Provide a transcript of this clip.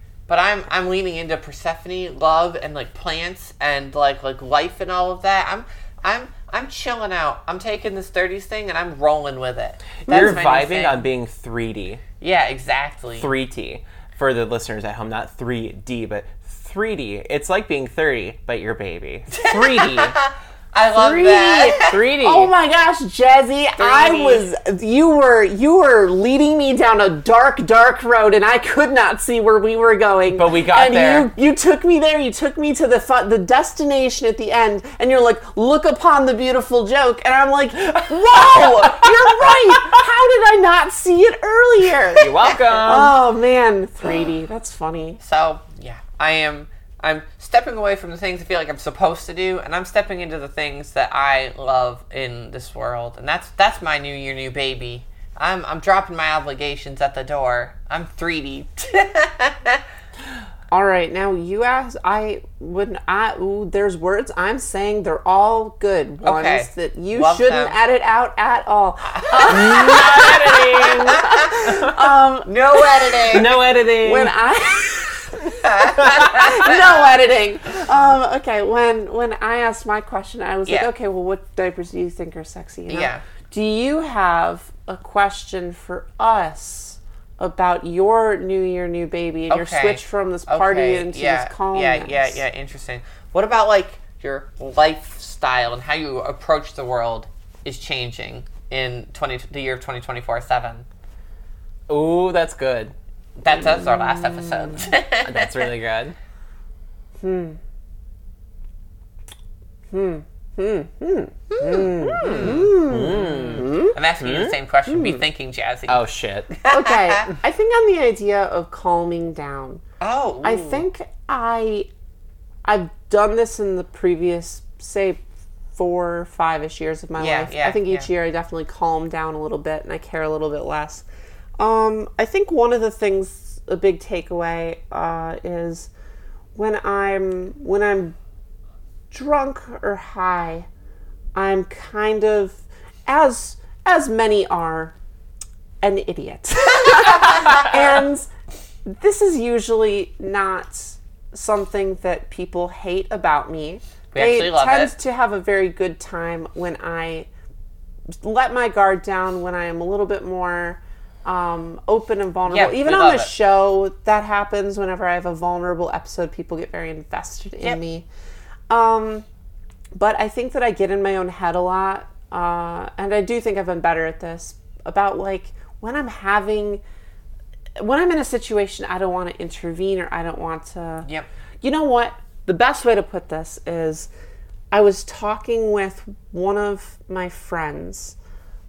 But I'm. I'm leaning into Persephone, love, and like plants and like like life and all of that. I'm. I'm. I'm chilling out. I'm taking this 30s thing and I'm rolling with it. That's You're my new vibing thing. on being 3D, Yeah. Exactly. 3T for the listeners at home, not 3D, but 3D. It's like being 30, but you're baby. 3D, I love that. 3D. Oh my gosh, Jazzy, I was you were you were leading me down a dark, dark road, and I could not see where we were going. But we got and there. You, you took me there. You took me to the fu- the destination at the end, and you're like, "Look upon the beautiful joke," and I'm like, "Whoa, you're right. How did I not see it You're earlier?" welcome. Oh man, 3D. That's funny. So yeah, I am. I'm stepping away from the things I feel like I'm supposed to do, and I'm stepping into the things that I love in this world, and that's that's my new year, new baby. I'm I'm dropping my obligations at the door. I'm 3D. All right, now you ask. I wouldn't. I ooh, there's words I'm saying. They're all good ones Okay. that you Love shouldn't them. edit out at all. Um, no editing. no editing. When I no editing. Um, okay, when when I asked my question, I was Yeah. like, okay, well, what diapers do you think are sexy? You know? Yeah. Do you have a question for us about your new year, new baby, and your Okay. switch from this party Okay, into yeah, this calmness? Yeah, yeah, yeah. Interesting. What about like your lifestyle and how you approach the world is changing in twenty the year of twenty twenty four seven? Ooh, that's good. That that's our last episode. That's really good. I'm asking you the same question. Be thinking, Jazzy. Oh shit. okay, I think on the idea of calming down. oh I think I I've done this in the previous say four five ish years of my Yeah, life. yeah, I think each yeah. year I definitely calm down a little bit and I care a little bit less. Um, I think one of the things a big takeaway uh, is when I'm when I'm drunk or high, I'm kind of as as many are an idiot. and this is usually not something that people hate about me. We they actually love tend it. to have a very good time when I let my guard down, when I am a little bit more um, open and vulnerable. Yeah, Even we on love the it. show, that happens whenever I have a vulnerable episode. People get very invested in me. Um, but I think that I get in my own head a lot, uh, and I do think I've been better at this about like when I'm having, when I'm in a situation I don't want to intervene or I don't want to. Yep. You know what? The best way to put this is, I was talking with one of my friends.